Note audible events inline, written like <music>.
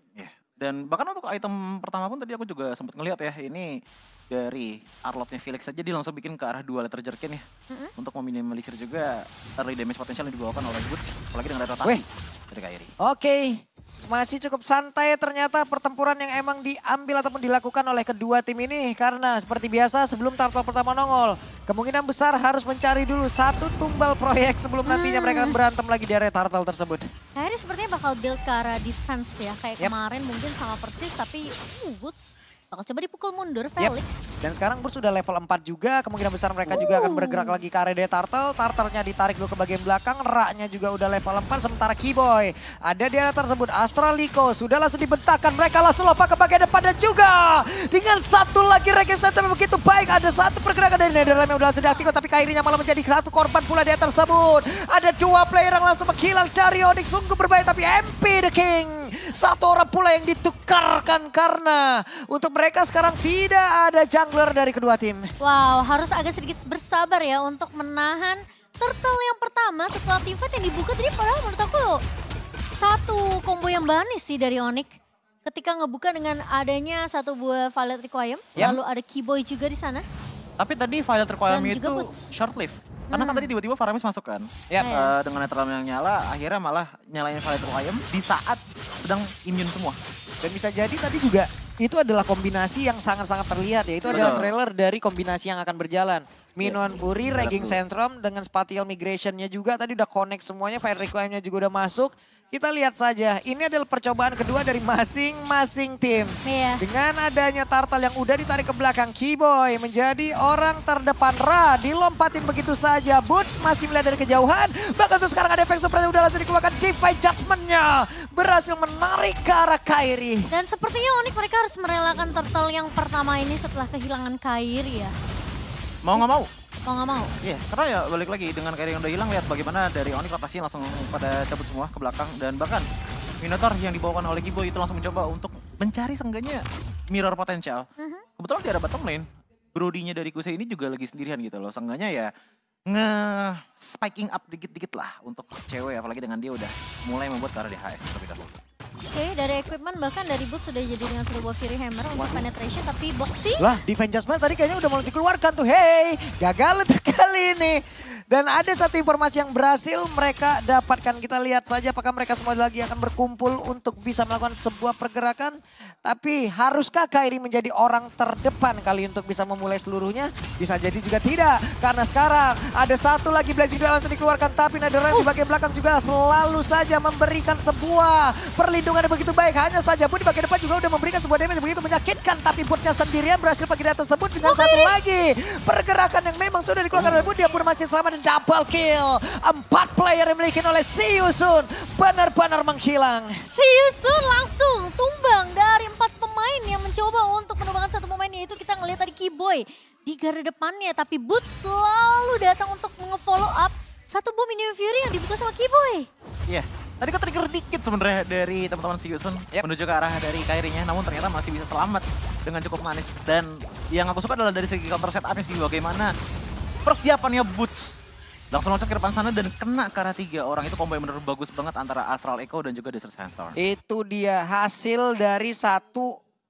Yeah. Dan bahkan untuk item pertama pun tadi aku juga sempat ngeliat ya, ini dari Arlotnya Felix saja dia langsung bikin ke arah dua letter jerkin ya. Mm -hmm. Untuk meminimalisir juga early damage potensial yang dibawakan oleh Woods. Apalagi dengan rotasi dari Kairi. Oke, okay. Masih cukup santai ternyata pertempuran yang emang diambil ataupun dilakukan oleh kedua tim ini. Karena seperti biasa sebelum turtle pertama nongol, kemungkinan besar harus mencari dulu satu tumbal proyek sebelum nantinya mereka hmm. berantem lagi di area turtle tersebut. Kairi sepertinya bakal build ke arah defense ya. Kayak yep. kemarin mungkin sama persis tapi uh, Woods bakal coba dipukul mundur Felix. Yep. Dan sekarang Bur sudah level 4 juga, kemungkinan besar mereka uh. juga akan bergerak lagi ke area dari Turtle. Turtle-nya ditarik dulu ke bagian belakang, Ra-nya juga udah level 4, sementara Keyboy ada di area tersebut. Astraliko sudah langsung dibentakan, mereka langsung lompat ke bagian depan dan juga dengan satu lagi Regenerator begitu baik. Ada satu pergerakan dari Netherlands yang udah langsung diaktifkan, tapi Kairinya malah menjadi satu korban pula di atas tersebut. Ada dua player yang langsung menghilang dari Onyx, sungguh berbahaya, tapi MP The King. Satu orang pula yang ditukarkan karena untuk mereka sekarang tidak ada jungler dari kedua tim. Wow, harus agak sedikit bersabar ya untuk menahan turtle yang pertama setelah team fight yang dibuka tadi padahal menurut aku satu combo yang banis sih dari Onyx. Ketika ngebuka dengan adanya satu buah Violet Requiem, yep. lalu ada Keyboy juga di sana. Tapi tadi Violet Requiem itu short live. Karena kan hmm. tadi tiba-tiba Faramis masuk kan. Yep. Uh, dengan netral yang nyala, akhirnya malah nyalain Violet Requiem di saat sedang immune semua. Dan bisa jadi tadi juga itu adalah kombinasi yang sangat-sangat terlihat ya. Itu adalah trailer dari kombinasi yang akan berjalan. Minuan Puri, Regging Centrum dengan Spatial Migration-nya juga tadi udah connect semuanya, Fire Requiem-nya juga udah masuk. Kita lihat saja, ini adalah percobaan kedua dari masing-masing tim. Iya. Dengan adanya Tartal yang udah ditarik ke belakang, Keyboy menjadi orang terdepan. Ra dilompatin begitu saja, Boot masih melihat dari kejauhan. Bahkan tuh sekarang ada efek super yang udah langsung dikeluarkan. Divine Judgment-nya berhasil menarik ke arah Kairi. Dan sepertinya unik mereka harus merelakan Turtle yang pertama ini setelah kehilangan Kairi ya. Mau nggak mau? Mau nggak mau? Iya, yeah, karena ya balik lagi dengan Kairi yang udah hilang, lihat bagaimana dari Onyx rotasi langsung pada cabut semua ke belakang. Dan bahkan Minotaur yang dibawakan oleh Gibo itu langsung mencoba untuk mencari sengganya mirror potensial. Mm -hmm. Kebetulan di arah bottom lane, Brodinya dari Kuse ini juga lagi sendirian gitu loh. Sengganya ya nge-spiking up dikit-dikit lah untuk cewek apalagi dengan dia udah mulai membuat karena DHS terlebih dahulu. Oke, okay, dari equipment bahkan dari boot sudah jadi dengan sebuah Fury Hammer untuk penetration tapi boxing. Lah, defense Jasmine tadi kayaknya udah mau dikeluarkan tuh. Hey, gagal untuk <laughs> kali ini. Dan ada satu informasi yang berhasil mereka dapatkan. Kita lihat saja apakah mereka semua lagi akan berkumpul untuk bisa melakukan sebuah pergerakan. Tapi haruskah Kairi menjadi orang terdepan kali untuk bisa memulai seluruhnya? Bisa jadi juga tidak. Karena sekarang ada satu lagi Blazing Duel langsung dikeluarkan. Tapi Netherrealm uh. di bagian belakang juga selalu saja memberikan sebuah perlindungan yang begitu baik. Hanya saja pun di bagian depan juga udah memberikan sebuah damage yang begitu menyakitkan. Tapi Bootnya sendirian berhasil pagi tersebut dengan oh, satu lagi. Pergerakan yang memang sudah dikeluarkan oleh Boot. Dia pun masih selamat double kill. Empat player yang dimiliki oleh Siusun benar-benar menghilang. Siusun langsung tumbang dari empat pemain yang mencoba untuk menumbangkan satu pemain yaitu kita ngelihat tadi Keyboy di garda depannya. Tapi Boot selalu datang untuk nge-follow up satu bom Minion Fury yang dibuka sama Keyboy. Iya, yeah. Tadi ke trigger dikit sebenarnya dari teman-teman Siusun yep. menuju ke arah dari Kairinya, namun ternyata masih bisa selamat dengan cukup manis. Dan yang aku suka adalah dari segi counter setupnya sih bagaimana persiapannya Boots langsung loncat ke depan sana dan kena ke arah tiga orang. Itu combo yang benar bagus banget antara Astral Echo dan juga Desert Sandstorm. Itu dia hasil dari satu